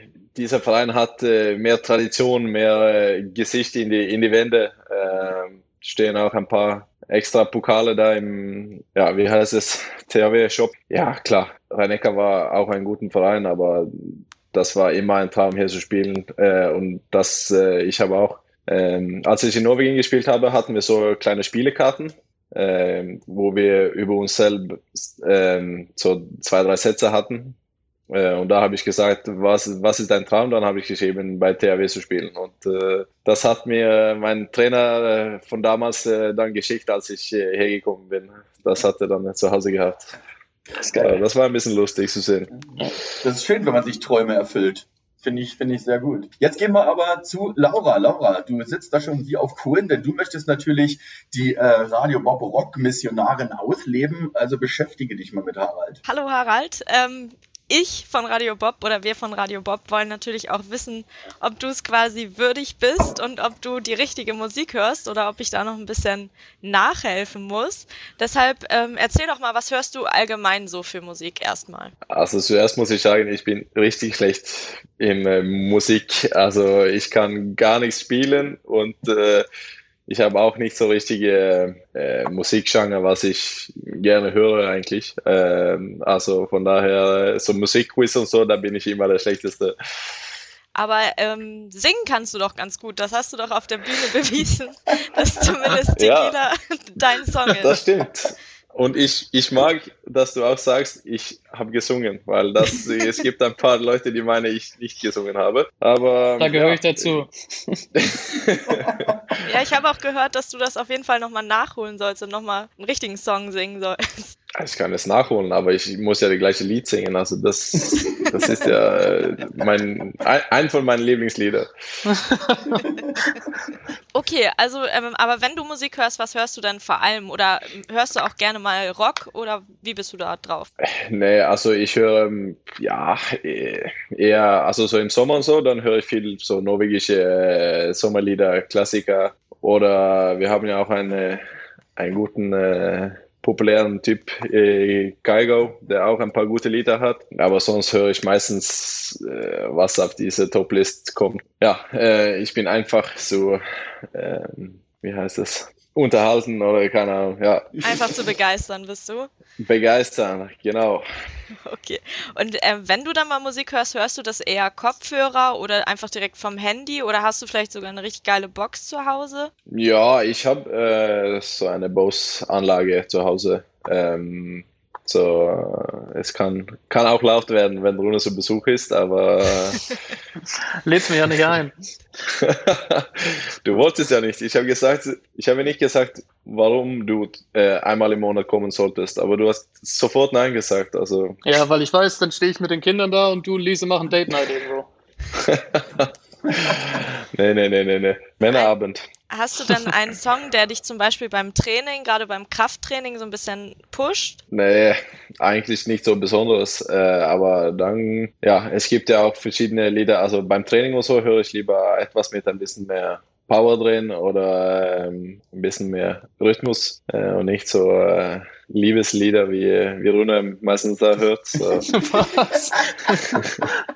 dieser Verein hat äh, mehr Tradition, mehr äh, Gesicht in die, in die Wände. Äh, stehen auch ein paar extra Pokale da im, ja, wie heißt es, THW-Shop. Ja, klar, rhein war auch ein guter Verein, aber das war immer ein Traum, hier zu spielen. Äh, und das, äh, ich habe auch, ähm, als ich in Norwegen gespielt habe, hatten wir so kleine Spielekarten, ähm, wo wir über uns selbst ähm, so zwei, drei Sätze hatten und da habe ich gesagt, was, was ist dein Traum? Dann habe ich geschrieben, bei THW zu spielen. Und äh, das hat mir mein Trainer äh, von damals äh, dann geschickt, als ich äh, hergekommen bin. Das hat er dann zu Hause gehabt. Das, das war ein bisschen lustig zu sehen. Das ist schön, wenn man sich Träume erfüllt. Finde ich, finde ich sehr gut. Jetzt gehen wir aber zu Laura. Laura, du sitzt da schon wie auf Kohlen, denn du möchtest natürlich die äh, Radio Bob Rock Missionarin ausleben. Also beschäftige dich mal mit Harald. Hallo Harald. Ähm, ich von Radio Bob oder wir von Radio Bob wollen natürlich auch wissen, ob du es quasi würdig bist und ob du die richtige Musik hörst oder ob ich da noch ein bisschen nachhelfen muss. Deshalb ähm, erzähl doch mal, was hörst du allgemein so für Musik erstmal? Also zuerst muss ich sagen, ich bin richtig schlecht in äh, Musik. Also ich kann gar nichts spielen und äh, ich habe auch nicht so richtige äh, Musikgenre, was ich gerne höre eigentlich. Ähm, also von daher, so Musikquiz und so, da bin ich immer der Schlechteste. Aber ähm, singen kannst du doch ganz gut. Das hast du doch auf der Bühne bewiesen, dass zumindest Tequila ja, dein Song ist. Das stimmt. Und ich, ich mag, dass du auch sagst, ich habe gesungen, weil das, es gibt ein paar Leute, die meine, ich nicht gesungen habe. Aber da gehöre ja, ich dazu. ja, ich habe auch gehört, dass du das auf jeden Fall nochmal nachholen sollst und nochmal einen richtigen Song singen sollst. Ich kann es nachholen, aber ich muss ja das gleiche Lied singen. Also das, das ist ja äh, mein, ein von meinen Lieblingslieder. okay, also ähm, aber wenn du Musik hörst, was hörst du denn vor allem? Oder hörst du auch gerne mal Rock oder wie bist du da drauf? Nee, also ich höre ja eher, also so im Sommer und so, dann höre ich viel so norwegische äh, Sommerlieder, Klassiker. Oder wir haben ja auch eine, einen guten äh, populären Typ äh, Geigo, der auch ein paar gute Lieder hat. Aber sonst höre ich meistens, äh, was auf diese Top-List kommt. Ja, äh, ich bin einfach so, äh, wie heißt das? unterhalten oder keine Ahnung, ja. Einfach zu begeistern bist du? Begeistern, genau. Okay. Und äh, wenn du dann mal Musik hörst, hörst du das eher Kopfhörer oder einfach direkt vom Handy oder hast du vielleicht sogar eine richtig geile Box zu Hause? Ja, ich habe äh, so eine Bose-Anlage zu Hause. Ähm, so, äh, es kann, kann auch laut werden, wenn Bruno zu Besuch ist, aber. Lädst mir ja nicht ein. du wolltest ja nicht. Ich habe gesagt, ich habe nicht gesagt, warum du äh, einmal im Monat kommen solltest, aber du hast sofort Nein gesagt. Also. Ja, weil ich weiß, dann stehe ich mit den Kindern da und du und Lise machen Date Night irgendwo. nee, nee, nee, nee, nee. Männerabend. Hast du denn einen Song, der dich zum Beispiel beim Training, gerade beim Krafttraining, so ein bisschen pusht? Nee, eigentlich nicht so besonders. Äh, aber dann, ja, es gibt ja auch verschiedene Lieder. Also beim Training und so höre ich lieber etwas mit ein bisschen mehr Power drin oder ähm, ein bisschen mehr Rhythmus äh, und nicht so äh, Liebeslieder, wie, wie Rune meistens da hört. So. Was?